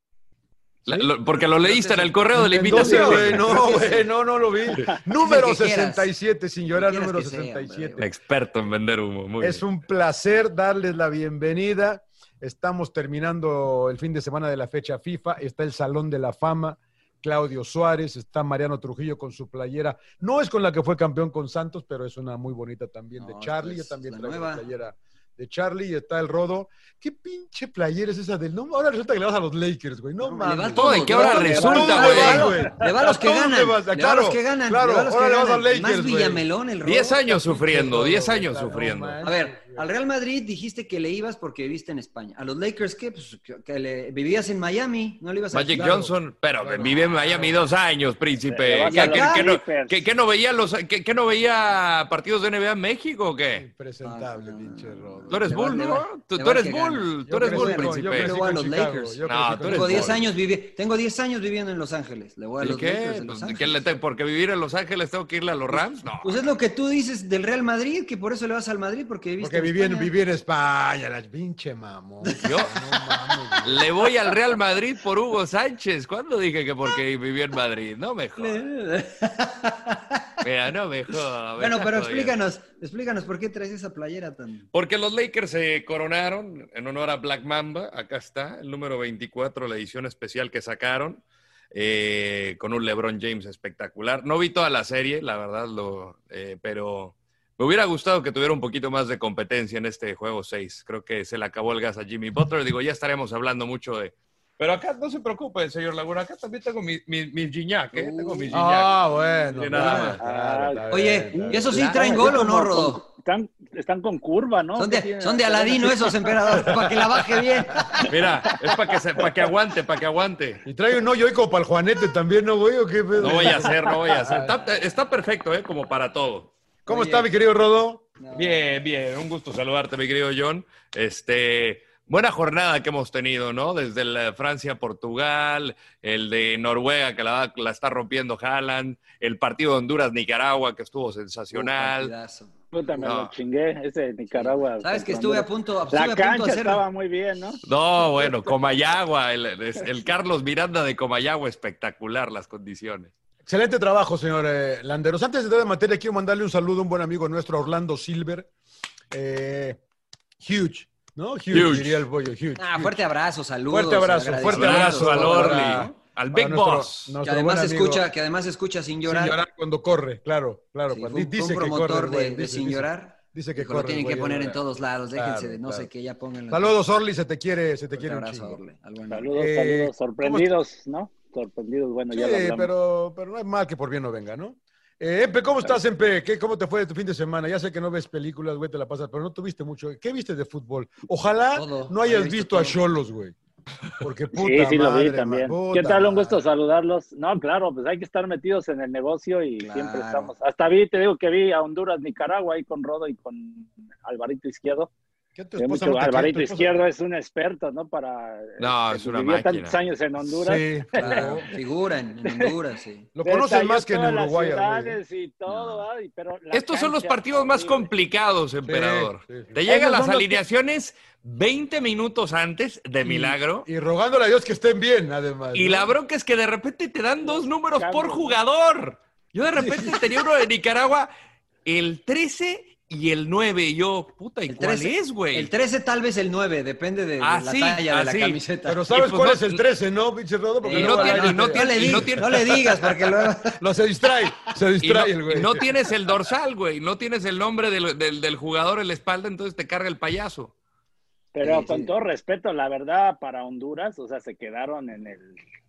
La- lo- porque lo leíste en el correo de la ¿En dónde, invitación. güey? No, güey. No, no lo vi. Número que quieras. 67, Lo Señora. que quieras Número que sea, hombre, 67. Experto en vender humo. Muy Es bien. un placer darles la bienvenida. Estamos terminando el fin de semana de la fecha FIFA. Está el Salón de la Fama. Claudio Suárez, está Mariano Trujillo con su playera. No es con la que fue campeón con Santos, pero es una muy bonita también de No, Charlie. esta es Yo también la traigo nueva. la playera de Charlie y está el Rodo. ¿Qué pinche playera es esa del no? Ahora resulta que le vas a los Lakers, güey. le No, va mames. a Todo, ¿y qué hora ¿A dónde resulta, vas, güey? Le va a los que ¿A dónde ganan. vas? Le va a los Claro, que ganan. claro, le va a los que ahora le vas ganan. a Lakers, Más güey. Villamelón, el robo. 10 años sufriendo, 10 años Claro, sufriendo. man. A ver, al Real Madrid dijiste que le ibas porque viviste en España. A los Lakers, ¿qué? Pues que, que le- vivías en Miami, no le ibas a Magic claro. Johnson, pero vive en Miami dos años, príncipe. va a ¿Qué, qué- ganar qué no, Clippers. qué- qué no veía los, qué- qué no veía partidos de NBA en México o qué? Impresentable, Ah, no, pinche no, no. Rodo. Tú eres Le va- Bull, le va- ¿no? Tú, le tú va eres que Bull, gane. tú Yo eres crecí Bull, con- yo príncipe. crecí Luego a con los Chicago, Lakers. yo crecí No, tú con eres Tengo Chicago. 10 años vivi- tengo 10 años viviendo en Los Ángeles. Le voy a ¿Y los Lakers qué? en Los Pues, ¿Qué Ángeles. le tengo? ¿Porque vivir en Los Ángeles tengo que irle a los Rams? No. Pues es lo que tú dices del Real Madrid, que por eso le vas al Madrid porque viviste Porque viví en, España. viví en España, la pinche mamón. Yo No mames, güey. le voy al Real Madrid por Hugo Sánchez. ¿Cuándo dije que porque viví en Madrid? No mejor. Mira, no mejor. bueno, pero explícanos, explícanos por qué traes esa playera tan. Porque los Lakers se coronaron en honor a Black Mamba. Acá está, el número 24, la edición especial que sacaron, eh, con un LeBron James espectacular. No vi toda la serie, la verdad, lo, eh, pero me hubiera gustado que tuviera un poquito más de competencia en este juego 6. Creo que se le acabó el gas a Jimmy Butler. Digo, ya estaremos hablando mucho de... Pero acá no se preocupe, señor Laguna. Acá también tengo mi, mi, mi Gignac, ¿eh? Tengo mi Gignac. Ah, bueno. Sí, nada bueno, más. claro, está bien, Oye, está ¿y bien. esos sí traen gol o no, Rodó? Están, están con curva, ¿no? Son ¿Qué de, tiene? son de Aladino esos, emperador, para que la baje bien. Mira, es para que, se- para que aguante, para que aguante. Y trae un hoyo ahí como para el Juanete también, ¿no, güey? ¿O qué pedo? No voy a hacer, no voy a hacer. Está, está perfecto, ¿eh? Como para todo. ¿Cómo Oye. está, mi querido Rodo? Bien, bien. Un gusto saludarte, mi querido John. Este, buena jornada que hemos tenido, ¿no? Desde la Francia-Portugal, el de Noruega que la, va- la está rompiendo Haaland, el partido de Honduras-Nicaragua que estuvo sensacional. Partidazo. Puta, me No. lo chingué, ese de Nicaragua. Sabes contra que estuve a Honduras. punto, estuve pues, La a punto de cancha hacer. estaba muy bien, ¿no? No, bueno, Comayagua, el, el Carlos Miranda de Comayagua, espectacular las condiciones. Excelente trabajo, señor eh, Landeros. Antes de entrar en materia, quiero mandarle un saludo a un buen amigo nuestro, a Orlando Silver. Eh, huge, ¿no? Huge, Huge. diría el pollo, huge. Ah, huge. fuerte abrazo, saludos. Fuerte abrazo, fuerte Abrazo al abrazo Orly, para- al para Big nuestro- Boss. Que nuestro además buen amigo. escucha, que además escucha sin llorar. Sin llorar cuando corre, claro, claro. Sí, cuando- fue un- di- dice fue que un promotor corre, de, güey, de dice- sin dice- llorar. Dice que Dijo, corre. lo tienen güey, que poner ahora. en todos lados, déjense de no Claro, sé qué, ya pónganlo. Saludos, Orly, se te quiere, se Fuerte te quiere un abrazo, chingo. Orle, al buen hombre. Saludos, Eh, ¿cómo saludos, sorprendidos, ¿no? Sorprendidos, bueno, Sí, ya lo hablamos. pero, pero no es mal que por bien no venga, ¿no? Eh, Empe, ¿cómo estás, Empe? ¿Qué, ¿Cómo te fue de tu fin de semana? Ya sé que no ves películas, güey, te la pasas, pero no tuviste mucho. ¿Qué viste de fútbol? Ojalá Todo. no hayas He visto visto a todo. Cholos, güey. Porque puta sí, sí, lo madre, vi también. ma- ¿Qué puta tal? Un madre. gusto saludarlos. No, claro, pues hay que estar metidos en el negocio y siempre Claro. estamos. Hasta vi, te digo que vi a Honduras, Nicaragua ahí con Rodo y con Alvarito Izquierdo. ¿Qué tu Hay esposa mucho- no te quiere? Alvarito ¿Tu esposa- Izquierdo es un experto, ¿no? Para. No, este, es una vivió máquina. tantos años en Honduras. Sí, Claro, figura en, en Honduras, sí. Lo conoces Detalló más que en todas las Uruguay, al güey. ciudades y todo, ¿verdad? Y- pero la Estos son los cancha, partidos más horrible. complicados, emperador. sí, sí. Te llegan Esos las son los que- alineaciones 20 minutos antes de milagro. Y rogándole a Dios que estén bien, además. Y ¿no? la bronca es que de repente te dan dos números por cambios, ¿no? jugador. Yo de repente tenía uno de Nicaragua, el 13 y el 9. Y yo, puta, ¿y El cuál 13, es, güey? El 13 tal vez el 9, depende de, de Así, la talla de así. la camiseta. Pero sabes Y pues cuál no- es el 13, ¿no, pinche Rodo? Sí, Porque y no luego al tiene- aire y no te- tiene- le y no digas- tiene- no le digas porque luego... No, se distrae, se Y no, distrae el güey. y no tienes el dorsal, güey. No tienes el nombre del, del- del jugador en la espalda, entonces te carga el payaso. Pero Sí, con sí. todo respeto, la verdad, para Honduras, o sea, se quedaron en el.